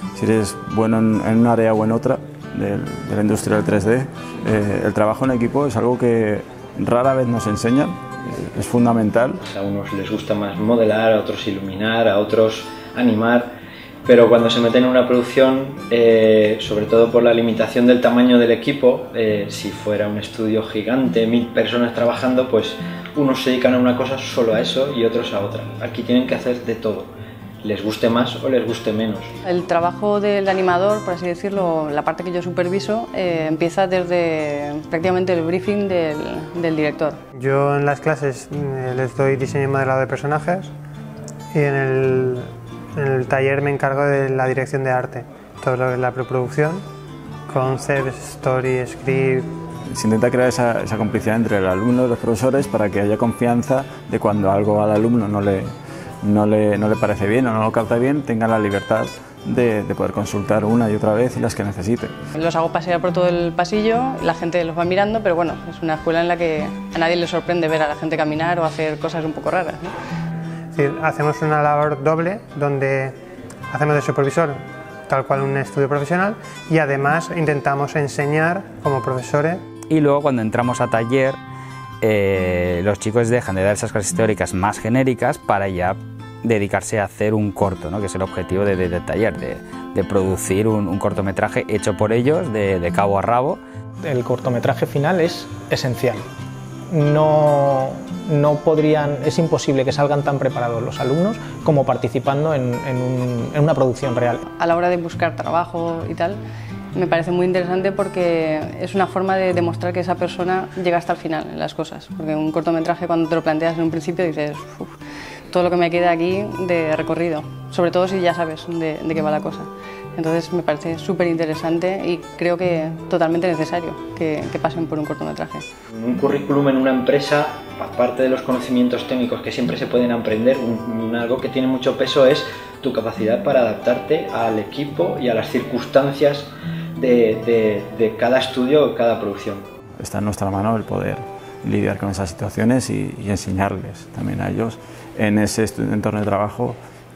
si eres bueno en, en un área o en otra de, de la industria del 3D, eh, el trabajo en equipo es algo que rara vez nos enseñan es fundamental. A unos les gusta más modelar, a otros iluminar, a otros animar, pero cuando se meten en una producción, eh, sobre todo por la limitación del tamaño del equipo, eh, si fuera un estudio gigante, mil personas trabajando, pues unos se dedican a una cosa solo a eso y otros a otra. Aquí tienen que hacer de todo les guste más o les guste menos. El trabajo del animador, por así decirlo, la parte que yo superviso, eh, empieza desde prácticamente el briefing del, del, director. Yo en las clases eh, les doy diseño y modelado de personajes y en el, en el taller me encargo de la dirección de arte, todo lo que es la preproducción, concept, story, script, se intenta crear esa, esa, complicidad entre el alumno y los profesores para que haya confianza de cuando algo al alumno no le, no le, no le parece bien o no lo capta bien, tenga la libertad de, de, poder consultar una y otra vez y las que necesite. Los hago pasear por todo el pasillo, la gente los va mirando, pero bueno, es una escuela en la que a nadie le sorprende ver a la gente caminar o hacer cosas un poco raras. decir, hacemos una labor doble donde hacemos de supervisor tal cual un estudio profesional y además intentamos enseñar como profesores. Y luego cuando entramos a taller eh, los chicos dejan de dar esas clases teóricas más genéricas para ya dedicarse a hacer un corto, ¿no? que es el objetivo de, taller, de, de producir un, un, cortometraje hecho por ellos de, de, cabo a rabo. El cortometraje final es esencial. No, no podrían, es imposible que salgan tan preparados los alumnos como participando en, en, un, en una producción real. A la hora de buscar trabajo y tal, me parece muy interesante porque es una forma de demostrar que esa persona llega hasta el final en las cosas. Porque un cortometraje cuando te lo planteas en un principio dices, todo lo que me queda aquí de recorrido, sobre todo si ya sabes de, de qué va la cosa. Entonces me parece súper interesante y creo que totalmente necesario que, que, pasen por un cortometraje. Un currículum en una empresa, aparte de los conocimientos técnicos que siempre se pueden aprender, un, un, algo que tiene mucho peso es tu capacidad para adaptarte al equipo y a las circunstancias de, de, de cada estudio o cada producción. Está en nuestra mano el poder lidiar con esas situaciones y, y enseñarles también a ellos en ese entorno de trabajo